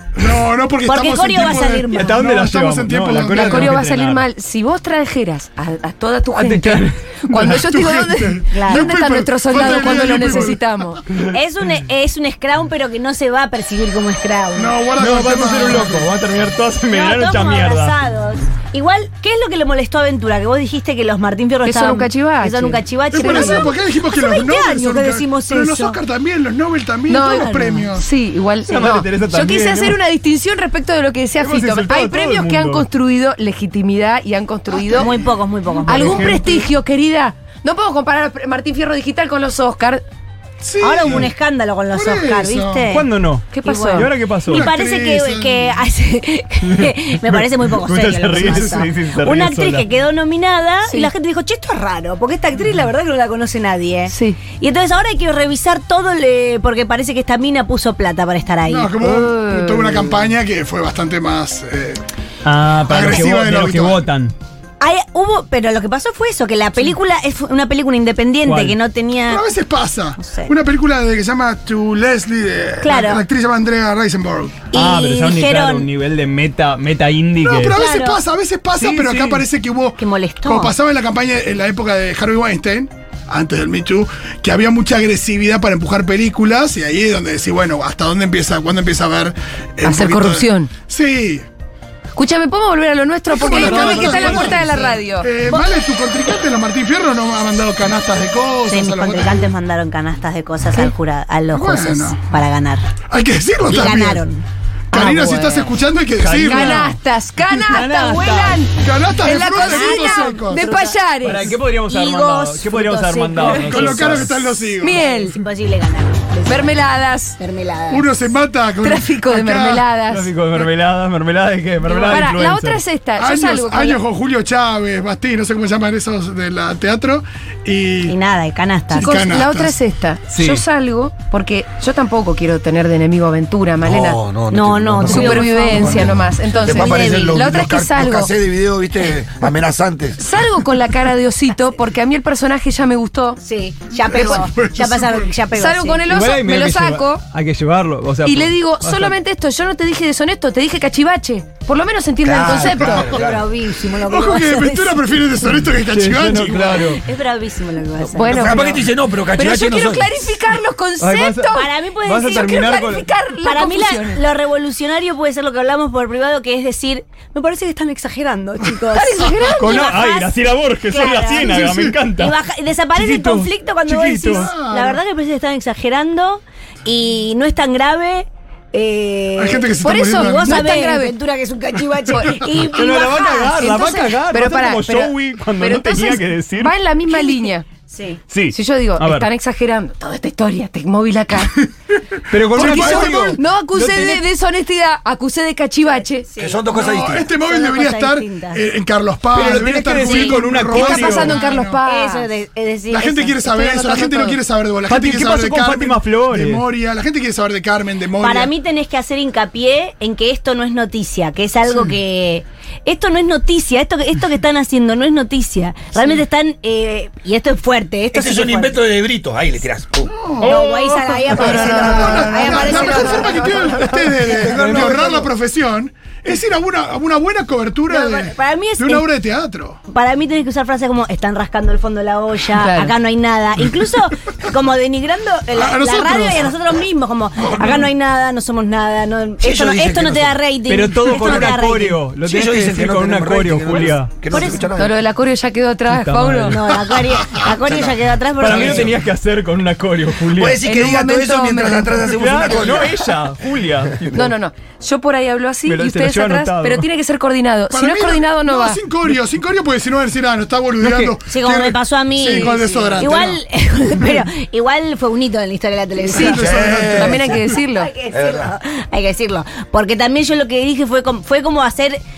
No, no, porque, Porque estamos en Corio va a tiempo de- salir mal. ¿Hasta dónde No, la estamos llevamos? en tiempo No, de- la El cola acorio tenemos va a que salir tener. mal. Si vos trajeras a, a toda tu Ah, te- gente, cuando yo te digo dónde, Claro. ¿dónde están nuestros soldados cuando lo necesitamos. Es un, e-, es un scrown, pero que no se va a percibir como scrown. No, guarda No, con vas a tema. ser un loco, va a terminar todas en verano todos hecha como mierda. abrazados. Igual, ¿qué es lo que le molestó a Ventura? Que vos dijiste que los Martín Fierro Que son estaban... un cachivache. Que son un cachivache. Eh, Pero por eso, ¿por qué dijimos que Hace los 20 Nobel años son que un ca- decimos Pero los eso. Oscar también, los Nobel también, No, todos los bueno, premios. Sí, igual. Esa no. Madre Teresa Yo también, quise hacer ¿no? una distinción respecto de lo que decía Hemos Fito. insultado a Hay todo premios el que han mundo. construido legitimidad y han construido Muy pocos, muy pocos. algún ejemplo. prestigio, querida. No puedo comparar a Pre- Martín Fierro Digital con los Oscars. Sí. Ahora hubo un escándalo con los Por Oscars, eso. ¿viste? ¿Cuándo no? Eh, ¿Qué ¿Y pasó? ahora qué pasó? Me Una parece que, actriz, que hace- me parece muy poco Usted serio. se lo que ríe, pasa. sí, sí, se ríe Una actriz sola. que quedó nominada Sí. y la gente dijo, che, esto es raro, porque esta actriz la verdad que no la conoce nadie. Sí. Y entonces ahora hay que revisar todo el- eh, porque parece que esta mina puso plata para estar ahí. No, es como Uh. Uy. tuve una campaña que fue bastante más. eh, Ah, para los que, Agresiva vo- de de lo los que habitual. votan. Hay- hubo, pero lo que pasó fue eso, que la película es una película independiente ¿Cuál? que no tenía... Pero a veces pasa. No sé. Una película de que se llama To Leslie, de Claro. la, la actriz se llama Andrea Reisenborg. Ah, pero y ya un, claro, un dijeron nivel de meta, meta indie No, que. pero a veces Claro. pasa, a veces pasa, Sí, pero acá sí. parece que hubo. que molestó. Como pasaba en la campaña en la época de Harvey Weinstein, antes del Me Too, que había mucha agresividad para empujar películas, y ahí es donde decís, bueno, ¿hasta dónde empieza? ¿Cuándo empieza a haber. eh, un Hacer poquito de- corrupción. Sí. Escúchame, ¿podemos volver a lo nuestro? Porque hay Bueno, un no, hombre no, que está en no, la no, puerta de la no. radio. Eh, vale, tu contrincante, los Martín Fierro, no ha mandado canastas de cosas. Sí, a mis los- contrincantes mandaron canastas de cosas al jura, a los Bueno. jueces para ganar. Hay que decirlo Y también. ganaron. Karina, Ah, si bueno. estás escuchando, hay que decirlo. Canastas, canastas, Canastas. vuelan. Canastas de En la frutas y frutos cocina secos. de payares. Pará, ¿Qué podríamos haber Higos, mandado? ¿Qué podríamos haber frutos mandado? secos. Con lo nosotros? caro que están los higos. Miel, Es imposible ganar. mermeladas, Mermelada. Uno se mata con tráfico de acá, mermeladas. Tráfico de mermeladas, mermeladas de qué? Mermelada de Para, la influencer. otra es esta. Yo Años, salgo con años la- con Julio Chávez, Bastí, no sé cómo se llaman esos del teatro. Y, Y nada, y canastas. Chicos, canastas. la otra es esta. Sí. Yo salgo porque yo tampoco quiero tener de enemigo aventura, Malena. No, no, te pido, por favor. Supervivencia nomás. Entonces, Después aparecen los, la otra es los que car- salgo. los cassettes de video, viste, amenazantes. Salgo con la cara de osito porque a mí el personaje ya me gustó. Sí, ya pegó. Ya pasaron, ya pegó. Salgo sí. con el Igual oso, hay me medio lo que saco. lleva- hay que llevarlo. O sea, Y por- le digo, basta. solamente esto, yo no te dije deshonesto, te dije cachivache. Por lo menos entiendan Claro, el concepto. claro, Es bravísimo lo que Ojo vas que a de decir. Ventura prefiere deshonesto que Sí, yo cachivache. no, claro. Es bravísimo lo que vas a hacer. Bueno, Capaz pero- que te dice no, pero Pero cachivache yo no quiero soy. clarificar los Ay, conceptos. vas a- Para mí puede vas a decir, yo Quiero terminar con. clarificar las Para mí la- confusiones. lo revolucionario puede ser lo que hablamos por privado, que es decir, me parece que están exagerando, chicos. Están exagerando. Con- Y ay, bajás- Graciela Borges, soy Claro. la ciénaga, me encanta. Y baja- y desaparece Chiquito, el conflicto cuando vos chiquito. decís, la verdad que me parece que están exagerando y no es tan grave. eh, Hay gente que se por está eso muriendo. vos No es tan sabés, grave. Ventura, que es un cachivache. y, y Pero la va a bajás. cagar, la va a Entonces- cagar. Pero va a para. ser como pero- Joey cuando pero no tenía entonces que decir. Va en la misma línea. Sí. Sí. Si yo digo, A ver, están exagerando toda esta historia, te móvil acá. Pero con Porque una yo palabra- no acusé tenés- de deshonestidad, acusé de cachivache. Que son dos cosas No, distintas. este móvil Son debería cosas estar distintas. eh, en Carlos Paz. Pero lo tenés debería que estar decir cubierto con una un ¿Qué está Obvio. pasando en Carlos Paz? Eso de- es decir, La gente eso. quiere saber Estoy eso, la gente anotando no quiere todo. saber de vos, la Fati, gente quiere ¿qué saber pasó de con Carmen, Fátima Flores? de Moria, la gente quiere saber de Carmen, de Moria. Para mí tenés que hacer hincapié en que esto no es noticia, que es algo que... Esto no es noticia, esto, que- esto que están haciendo no es noticia. Realmente están... eh, y esto es fuerte. Esto Este sí es que un fuerte. invento de Brito. Ahí le tirás. Uh. No, ahí, sale- ahí aparece el otro. Ahí La, la aparece el mejor otro. forma que tienen ustedes de, de honrar la profesión Es ir a una, a una buena cobertura No, de, para- para mí es de una el- obra de teatro. Para mí tenés que usar frases como están rascando el fondo de la olla, Claro. acá no hay nada. Incluso como denigrando A la, la nosotros. radio y a nosotros mismos, como acá no hay nada, no somos nada, no- Sí, esto, ellos no, dicen esto que no te da nosotros- rating. Pero todo esto con no te un da rating. acorio. Lo Sí, tienes ellos que dicen decir que no con un tenemos acorio, rating, que no- Julia. que no Por se eso- escucha nadie. no, lo del acorio ya quedó atrás, Puta Paulo. madre. No, la acorio, la acorio ya quedó atrás. Para mí porque- lo tenías que hacer con un acorio, Pues Julia. Puedes decir que En un diga todo momento eso mientras me- atrás hacemos un Claro, acorio. No, ella, Julia. No, no, no. Yo por ahí hablo así Me lo- y te lo ustedes llevo atrás, anotado. pero tiene que ser coordinado. Para si no mí es coordinado, no, va. sin corio, sin corio, porque si no van a decir, ah, no está boludeando. Sí, como Tiene- me pasó a mí. Sí, con el desodorante. Igual, pero igual fue un hito en la historia de la televisión. Sí, Sí, sí. también hay que decirlo. hay que decirlo. Hay que decirlo. Porque también yo lo que dije fue como, fue como hacer.